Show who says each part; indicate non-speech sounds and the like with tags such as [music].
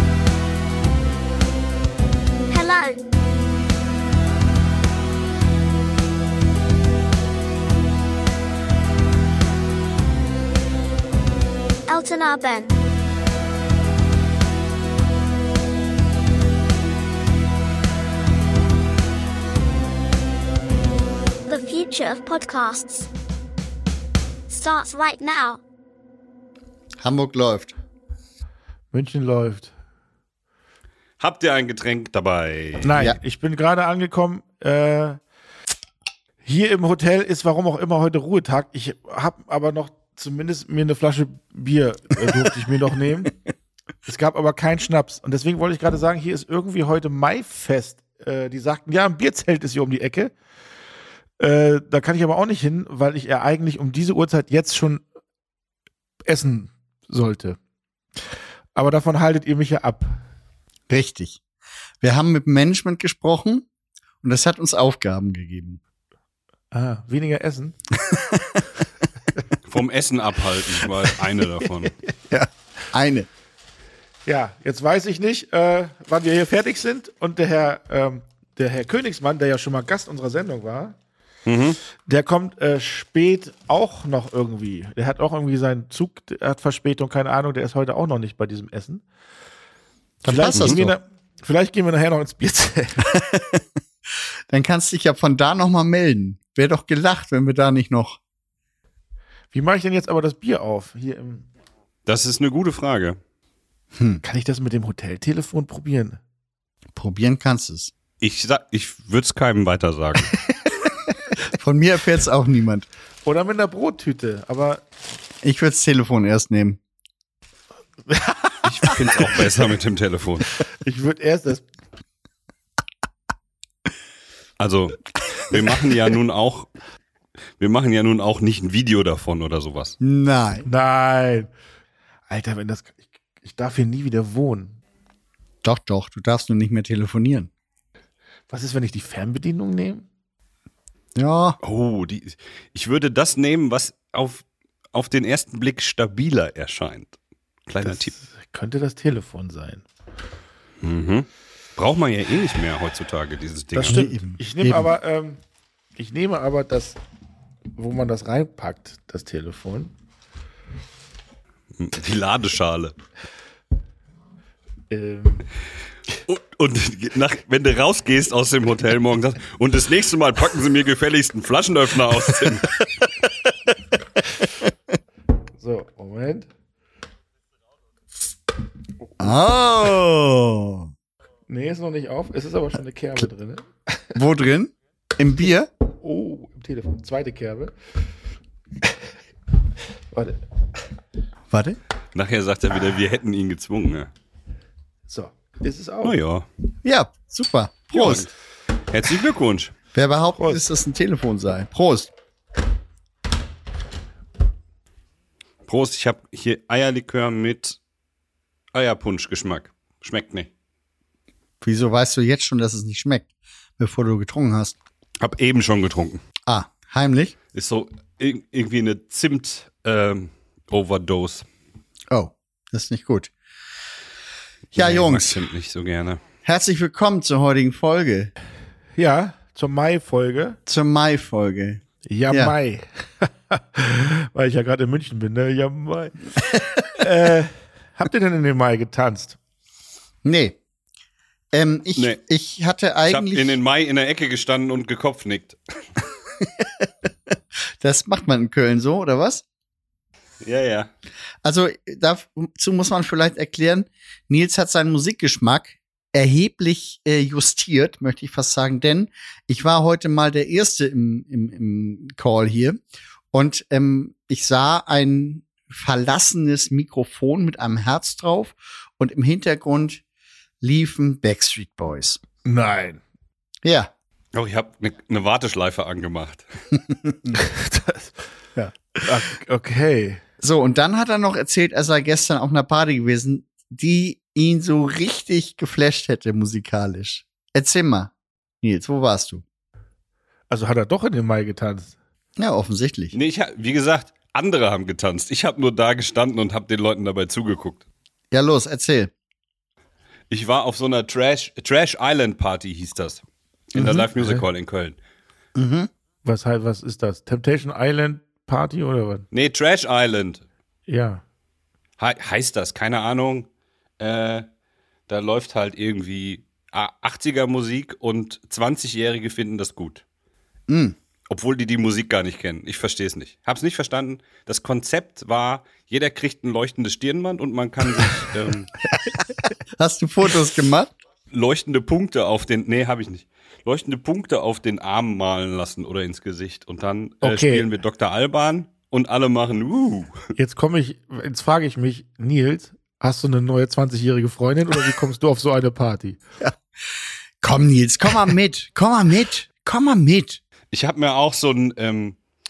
Speaker 1: Hello. Elton Arbend. The future of podcasts starts right now.
Speaker 2: Hamburg läuft.
Speaker 3: München läuft.
Speaker 4: Habt ihr ein Getränk dabei?
Speaker 3: Nein,
Speaker 2: Ja.
Speaker 3: ich bin gerade angekommen. Äh, hier im Hotel ist warum auch immer heute Ruhetag. Ich habe aber noch zumindest mir eine Flasche Bier äh, durfte ich mir noch nehmen. Es gab aber keinen Schnaps. Und deswegen wollte ich gerade sagen, hier ist irgendwie heute Maifest. Äh, die sagten, ja, ein Bierzelt ist hier um die Ecke. Äh, da kann ich aber auch nicht hin, weil ich ja eigentlich um diese Uhrzeit jetzt schon essen sollte. Aber davon haltet ihr mich ja ab.
Speaker 2: Richtig. Wir haben mit dem Management gesprochen und das hat uns Aufgaben gegeben.
Speaker 3: Ah, weniger essen.
Speaker 4: Vom Essen abhalten war eine davon.
Speaker 2: Eine.
Speaker 3: Ja, jetzt weiß ich nicht, äh, wann wir hier fertig sind. Und der Herr, ähm, der Herr Königsmann, der ja schon mal Gast unserer Sendung war,
Speaker 2: Mhm.
Speaker 3: der kommt äh, spät auch noch irgendwie. Der hat auch irgendwie seinen Zug, der hat Verspätung, keine Ahnung, der ist heute auch noch nicht bei diesem Essen.
Speaker 2: Dann
Speaker 3: Vielleicht,
Speaker 2: passt das
Speaker 3: gehen wir,
Speaker 2: doch.
Speaker 3: na- vielleicht gehen wir nachher noch ins Bierzelt.
Speaker 2: Dann kannst du dich ja von da nochmal melden. Wäre doch gelacht, wenn wir da nicht noch.
Speaker 3: [laughs] Wie mache ich denn jetzt aber das Bier auf? Hier im,
Speaker 4: Das ist eine gute Frage.
Speaker 2: Hm.
Speaker 3: kann ich das mit dem Hoteltelefon probieren?
Speaker 2: Probieren kannst du es.
Speaker 4: Ich, sa- ich würde es keinem weiter sagen.
Speaker 2: Von mir erfährt es auch niemand.
Speaker 3: Oder mit einer Brottüte, aber
Speaker 2: Ich würde das Telefon erst nehmen.
Speaker 4: Ich finde es auch besser mit dem Telefon.
Speaker 3: ich würde erst das.
Speaker 4: Also, wir machen ja nun auch, wir machen ja nun auch nicht ein Video davon oder sowas.
Speaker 2: Nein.
Speaker 3: Nein! Alter, wenn das. Ich, ich darf hier nie wieder wohnen.
Speaker 2: Doch, doch, du darfst nur nicht mehr telefonieren.
Speaker 3: Was ist, wenn ich die Fernbedienung nehme?
Speaker 2: Ja,
Speaker 4: Oh, die, ich würde das nehmen, was auf, auf den ersten Blick stabiler erscheint. Kleiner
Speaker 3: Das
Speaker 4: Tipp.
Speaker 3: könnte das Telefon sein.
Speaker 4: Braucht man ja eh nicht mehr heutzutage, dieses Ding.
Speaker 2: stimmt. Eben,
Speaker 3: Ich nehme
Speaker 2: eben.
Speaker 3: aber, ähm, ich nehme aber das, wo man das reinpackt, das Telefon.
Speaker 4: Die Ladeschale.
Speaker 3: Ähm,
Speaker 4: Und, und nach, wenn du rausgehst aus dem Hotel morgen sagst, und das nächste Mal packen sie mir gefälligst einen Flaschenöffner aus dem.
Speaker 3: so, Moment.
Speaker 2: Oh.
Speaker 3: Nee, ist noch nicht auf. Es ist aber schon eine Kerbe drin.
Speaker 2: Wo drin? Im Bier?
Speaker 3: Oh, im Telefon. Zweite Kerbe. [laughs] Warte.
Speaker 2: Warte.
Speaker 4: Nachher sagt er wieder, wir hätten ihn gezwungen. Ja.
Speaker 3: So, ist es auf.
Speaker 4: Oh ja.
Speaker 2: Ja, super. Prost.
Speaker 4: Herzlichen Glückwunsch.
Speaker 2: Wer behauptet,
Speaker 3: Prost.
Speaker 2: dass das ein Telefon sei. Prost.
Speaker 4: Prost, ich habe hier Eierlikör mit Eierpunschgeschmack. Schmeckt nicht.
Speaker 2: Wieso weißt du jetzt schon, dass es nicht schmeckt, bevor du getrunken hast?
Speaker 4: Hab eben schon getrunken.
Speaker 2: Ah, heimlich?
Speaker 4: Ist so ir- irgendwie eine ähm, Zimt-Overdose.
Speaker 2: Oh, das ist nicht gut. Ja,
Speaker 4: Ich
Speaker 2: Jungs,
Speaker 4: mag Zimt nicht so gerne.
Speaker 2: herzlich willkommen zur heutigen Folge,
Speaker 3: Ja, zur Mai-Folge.
Speaker 2: zur Mai-Folge.
Speaker 3: Ja,
Speaker 2: Ja.
Speaker 3: Mai. [laughs] Weil ich ja gerade in München bin, ne? Ja, Mai. [laughs] äh, habt ihr denn in den Mai getanzt?
Speaker 2: Nee. Ähm, ich,
Speaker 4: Nee.
Speaker 2: ich hatte
Speaker 4: Ich habe
Speaker 2: eigentlich,
Speaker 4: in den Mai in der Ecke gestanden und gekopfnickt.
Speaker 2: das macht man in Köln so, oder was?
Speaker 4: Ja, ja.
Speaker 2: Also dazu muss man vielleicht erklären, Nils hat seinen Musikgeschmack erheblich äh, justiert, möchte ich fast sagen, denn ich war heute mal der Erste im, im, im Call hier und ähm, ich sah ein verlassenes Mikrofon mit einem Herz drauf und im Hintergrund liefen Backstreet Boys.
Speaker 3: Nein.
Speaker 2: Ja,
Speaker 4: Oh, ich habe eine ne Warteschleife angemacht.
Speaker 3: Das, Okay.
Speaker 2: so und dann hat er noch erzählt, er sei gestern auf einer Party gewesen, die ihn so richtig geflasht hätte musikalisch. Erzähl mal. Nils, wo warst du?
Speaker 3: Also hat er doch in den Mai getanzt.
Speaker 2: Ja, offensichtlich.
Speaker 4: Nee, ich, hab- wie gesagt, andere haben getanzt. Ich habe nur da gestanden und habe den Leuten dabei zugeguckt.
Speaker 2: Ja, los, erzähl.
Speaker 4: Ich war auf so einer Trash, Trash Island Party, hieß das. In der Live Music Hall in Köln.
Speaker 3: Was, halt- was ist das? Temptation Island Party oder was?
Speaker 4: Nee, Trash Island
Speaker 3: Ja.
Speaker 4: he heißt das, keine Ahnung. Äh, da läuft halt irgendwie 80er Musik und 20-Jährige finden das gut. Obwohl die die Musik gar nicht kennen. Ich verstehe es nicht. Hab's nicht verstanden. Das Konzept war, jeder kriegt ein leuchtendes Stirnband und man kann sich ähm,
Speaker 2: Hast du Fotos gemacht?
Speaker 4: leuchtende Punkte auf den, nee, habe ich nicht. Leuchtende Punkte auf den Arm malen lassen oder ins Gesicht. Und dann äh,
Speaker 3: Okay.
Speaker 4: spielen wir Dr. Alban und alle machen, uh.
Speaker 3: Jetzt komme ich, jetzt frage ich mich, Nils, hast du eine neue 20-jährige Freundin oder wie kommst du auf so eine Party?
Speaker 2: [laughs] Komm, Nils, komm mal mit. Komm mal mit. Komm mal mit.
Speaker 4: Ich habe mir auch so ein ähm,